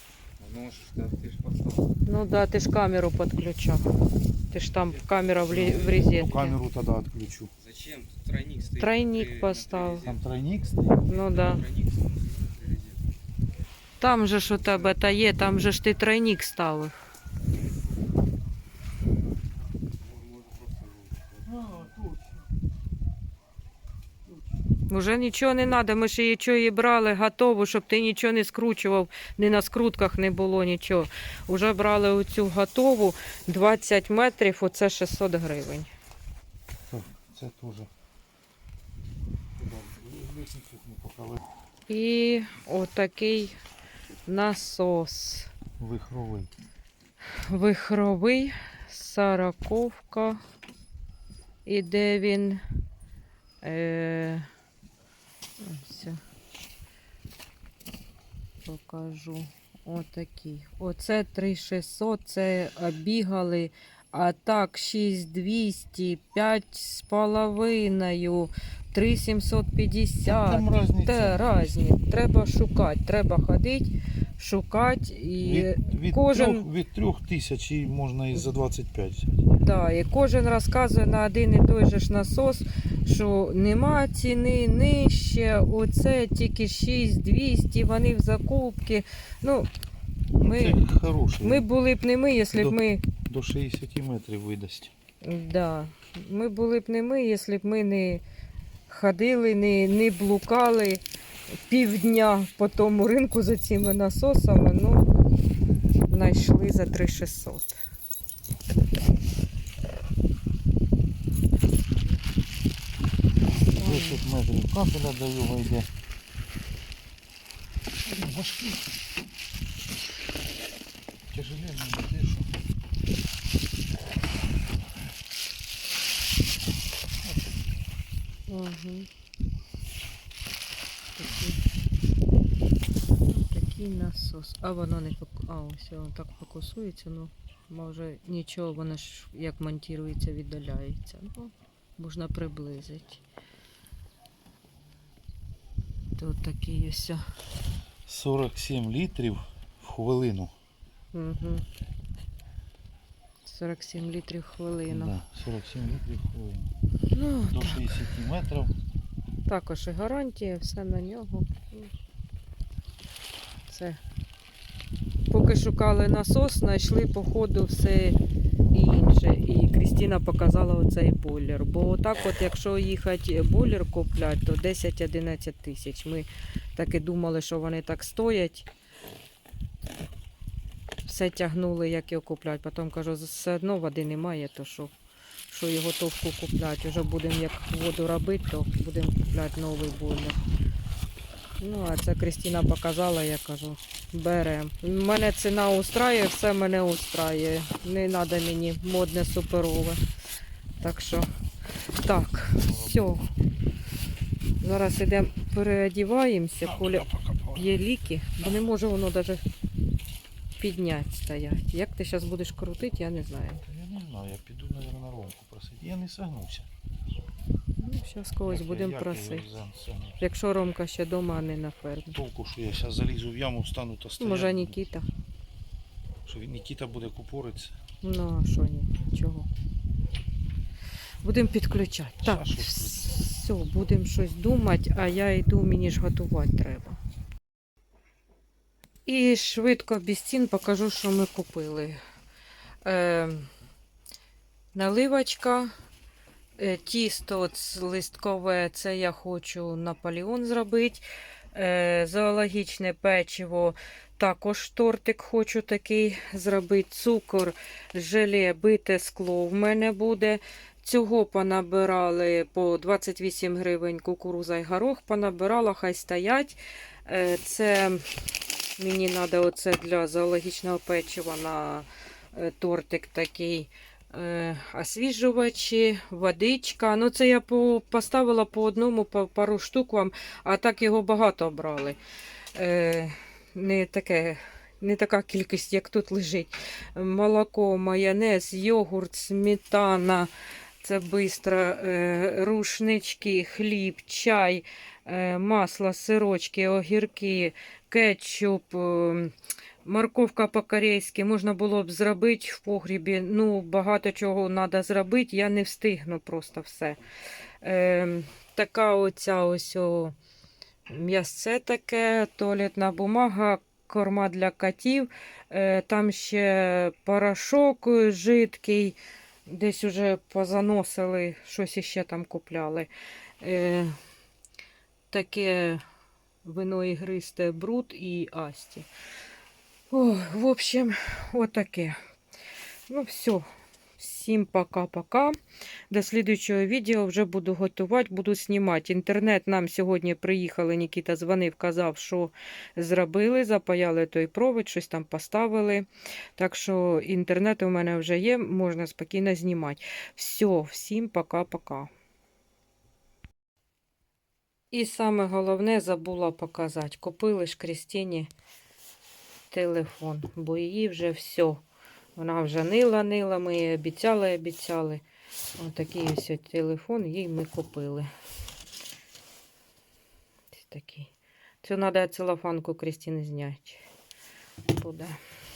Ну, ты ж ну да, ты ж камеру подключал. Ты ж там камера в, ли, в розетці. Ну камеру тогда отключу. Зачем? Тут тройник стоит. Тройник Ты поставил. внутрі Там тройник стоит. Ну да. Тройник стоит внутрі розетки. Там же ж у тебе та є, там же ж ти тройник ставив. Може, може просто жовтий. А, точно. Уже нічого не треба, ми ж її чого брали готову, щоб ти нічого не скручував, ні на скрутках не було нічого. Уже брали оцю готову 20 метрів, оце 600 гривень. Так, це теж. І отакий насос. Вихровий. Вихровий, сороковка. І де він. Е... ось. Покажу. Отакий. Оце 3600, це обігали. А так, 6200, 5 з половиною, 3750. Там різниця. Те різні. Треба шукати, треба ходити, шукати і. Від, від, кожен- трьох, від трьох тисяч і можна і за 25 взяти. Да, і кожен розказує на один і той же ж насос, що нема ціни нижче, оце тільки 6200, вони в закупці. Ну, ми, Це хороший. ми були б не ми, якщо б ми. До 60 метрів видасть. Да, ми були б не ми, якщо б ми не ходили, не, не блукали півдня по тому ринку за цими насосами. Ну, знайшли за 3600. 10 метрів капеля до його йде. Важкий. Тяжеленний, не. Угу. Такий, такий насос. А воно не фок... А, ось воно так фокусується, ну може нічого, воно ж як монтується, віддаляється. Ну, можна приблизити. Тут такий ось. 47 літрів в хвилину. Угу. 47 літрів хвилину. Да, 47 літрів в хвилину. Ну, До 60 метрів. Також і гарантія, все на нього. Це. Поки шукали насос, знайшли по ходу все інше. І Крістіна показала оцей бойлер. Бо отак, от, якщо їхати бойлер купляти, то 10-11 тисяч. Ми так і думали, що вони так стоять. Все тягнули, як його купляти. Потім кажу, все одно води немає, то що, що його товку купляти. Вже будемо як воду робити, то будемо купляти новий бойлер. Ну, а це Крістіна показала, я кажу, беремо. Мене ціна устраює, все мене устраює. Не треба мені модне суперове. Так що, так, все. Зараз йдемо переодіваємося, Коля п'є ліки, бо не може воно навіть підняти стоять. Як ти зараз будеш крутити, я не знаю. Я не знаю, я піду, мабуть, на ромку просити. Я не сагнуся. Зараз когось будемо просити. Якщо Ромка ще вдома, а не на фермі. Толку, що я зараз залізу в яму, встану та стояти. Може. Нікіта. Що Нікіта буде купоритися. Ну, а що ні, чого. Будемо підключати. Так, все, будемо щось думати, а я йду, мені ж готувати треба. І швидко без цін покажу, що ми купили. Е, наливочка, тісто от листкове, це я хочу Наполеон зробити. Е, зоологічне печиво, також тортик хочу такий зробити. Цукор, желе, бите скло в мене буде. Цього понабирали по 28 гривень кукуруза і горох понабирала, хай стоять. Е, Це Мені треба оце для зоологічного печива на е, тортик такий. Е, освіжувачі, водичка. Ну, це я поставила по одному, пару штук вам, а так його багато брали. Е, не, таке, не така кількість, як тут лежить. Молоко, майонез, йогурт, сметана. Це бистро, е, рушнички, хліб, чай, е, масло, сирочки, огірки, кетчуп, е, морковка по-корейськи. Можна було б зробити в погрібі. Ну, багато чого треба зробити, я не встигну просто все. Така оця ось м'ясце таке, туалетна бумага, корма для котів. Там ще порошок жидкий. Десь уже позаносили, щось іще там купляли. Е, таке вино ігристе бруд і асті. О, в общем, отаке. Ну, все. Всім пока-пока. До слідуючого відео вже буду готувати, буду знімати. Інтернет нам сьогодні приїхали. Нікіта дзвонив, казав, що зробили, запаяли той провід, щось там поставили. Так що інтернет у мене вже є, можна спокійно знімати. Все, всім пока-пока. І саме головне забула показати. Купили ж Крістіні телефон, бо її вже все. Вона вже нила, нила, ми їй обіцяли, обіцяли. Отакий ось от телефон їй ми купили. Ось такий. Це треба целофанку Крістіни зняти. Буде.